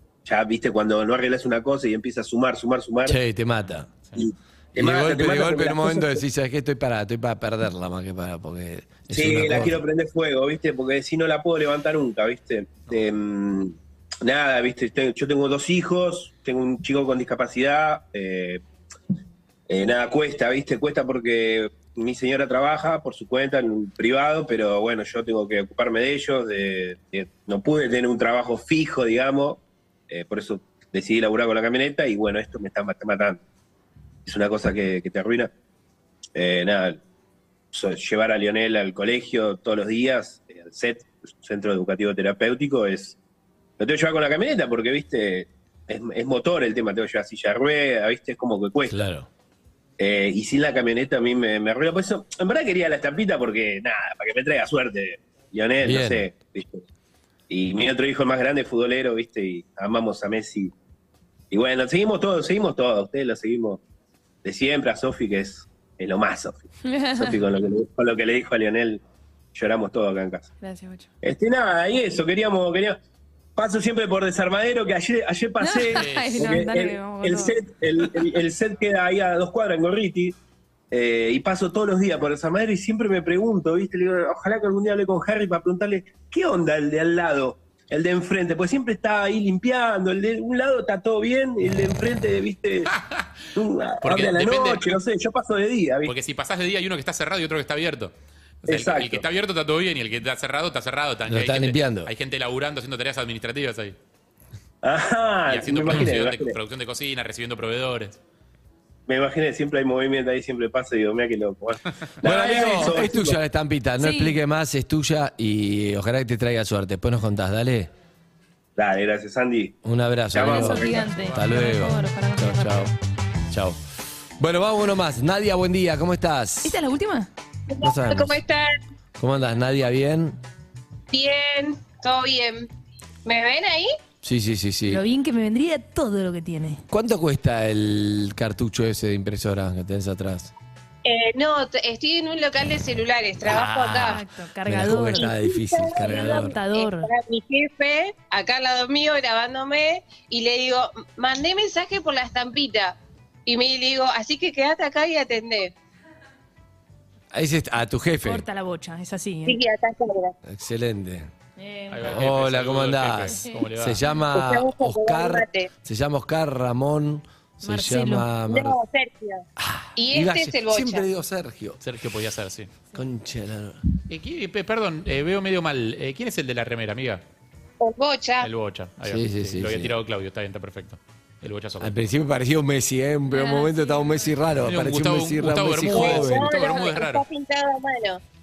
ya, ¿viste? Cuando no arreglas una cosa y empiezas a sumar, sumar, sumar. Che, te mata. Y te Y de mata, te golpe, mata de golpe porque en las un momento cosas- decís, ¿sabes qué? Estoy para, estoy para perderla más que para, porque es Sí, una la cosa. quiero prender fuego, ¿viste? Porque si no la puedo levantar nunca, ¿viste? Em, nada, ¿viste? Ten- Yo tengo dos hijos, tengo un chico con discapacidad. eh, eh, nada, cuesta, ¿viste? Cuesta porque mi señora trabaja por su cuenta en un privado, pero bueno, yo tengo que ocuparme de ellos. de- de- no pude tener un trabajo fijo, digamos. eh, por eso decidí laburar con la camioneta y bueno, esto me está mat- matando. Es una cosa que, que te arruina. Eh, nada, so- llevar a Lionel al colegio todos los días, eh, al CET, Centro Educativo Terapéutico, es. Lo tengo que llevar con la camioneta porque, viste, es, es motor el tema, tengo que llevar silla de rueda, viste, es como que cuesta. Claro. Eh, y sin la camioneta a mí me, me arruina. Por eso, en verdad quería la estampita porque, nada, para que me traiga suerte, Lionel, Bien. no sé, viste. Y mi otro hijo más grande, futbolero, viste, y amamos a Messi. Y bueno, seguimos todos, seguimos todos, ustedes lo seguimos de siempre, a Sofi, que es, es lo más, Sofi. Sofi, con, lo que le- con lo que le dijo a Lionel, lloramos todos acá en casa. Gracias, Bocho. Este, nada, y eso, queríamos, queríamos. Paso siempre por Desarmadero, que ayer, ayer pasé. Ay, no, porque dale, Eh, el, vamos con el todo. set, el- el- el set queda ahí a dos cuadras en Gorriti. eh, y paso todos los días por Desarmadero y siempre me pregunto, ¿viste? Le digo, ojalá que algún día hable con Harry para preguntarle, ¿qué onda el de al lado? el de enfrente, pues siempre está ahí limpiando, el de un lado está todo bien, el de enfrente, viste, un- ah, Porque habla a la depende- noche, no sé, yo paso de día, ¿viste? Porque si pasás de día hay uno que está cerrado y otro que está abierto. O sea, el- el, Exacto. que está abierto está todo bien y el que está cerrado está cerrado. Tan- Lo hay están gente- limpiando. Hay gente laburando haciendo tareas administrativas ahí. Ajá, y haciendo Ah, me producción, imaginé, me de, imaginé. producción de cocina, recibiendo proveedores. Me imaginé, siempre hay movimiento ahí, siempre pasa y digo, mira qué loco. Bueno, Bueno, nada, amigo, eso, es tuya la estampita, no Sí. explique más, es tuya y ojalá que te traiga suerte. Después nos contás, dale. Dale, gracias, Andy. Un abrazo. Te amamos. amigo. Beso gigante. Hasta Por luego. favor, Chao, chao. Chao. Bueno, vamos uno más. Nadia, buen día, ¿cómo estás? ¿Esta es la última? No sabemos. ¿Cómo están? ¿Cómo andas, Nadia? ¿Bien? Bien, todo bien. ¿Me ven ahí? Sí, sí, sí, sí. Lo bien que me vendría todo lo que tiene. ¿Cuánto cuesta el cartucho ese de impresora que tenés atrás? Eh, no, t- estoy en un local de celulares, trabajo Ah, acá. Me la jugué, Está difícil, cargador. Está mi jefe acá al lado mío grabándome y le digo, mandé mensaje por la estampita. Y me le digo, así que quédate acá y atendé. Ese es a tu jefe. Corta la bocha, es así. ¿eh? Así que acá está. Excelente. Ahí va, Hola, jefe, ¿cómo saludos, andás? jefe. ¿Cómo le va? Se llama Te gusta que vaya Oscar, mate. se llama Oscar Ramón, se Marcelo. llama... Mar- No, Sergio. Iba y este a es decir- el bocha. Siempre digo Sergio. Sergio podía ser, sí. Concha, la- Eh, qui- eh, perdón, eh, veo medio mal. Eh, ¿Quién es el de la remera, amiga? El bocha. El Bocha. Ahí va. Sí, sí, sí, Lo había sí. Ah, tirado Claudio, está bien, está perfecto. El Bocha Soco. Al principio parecía un Messi, ¿eh? En un momento estaba un Messi raro, Era un parecía Gustavo- un Messi un raro, un Gustavo Messi Bermúdez. joven. Gustavo No, Bermúdez está raro. pintado a mano.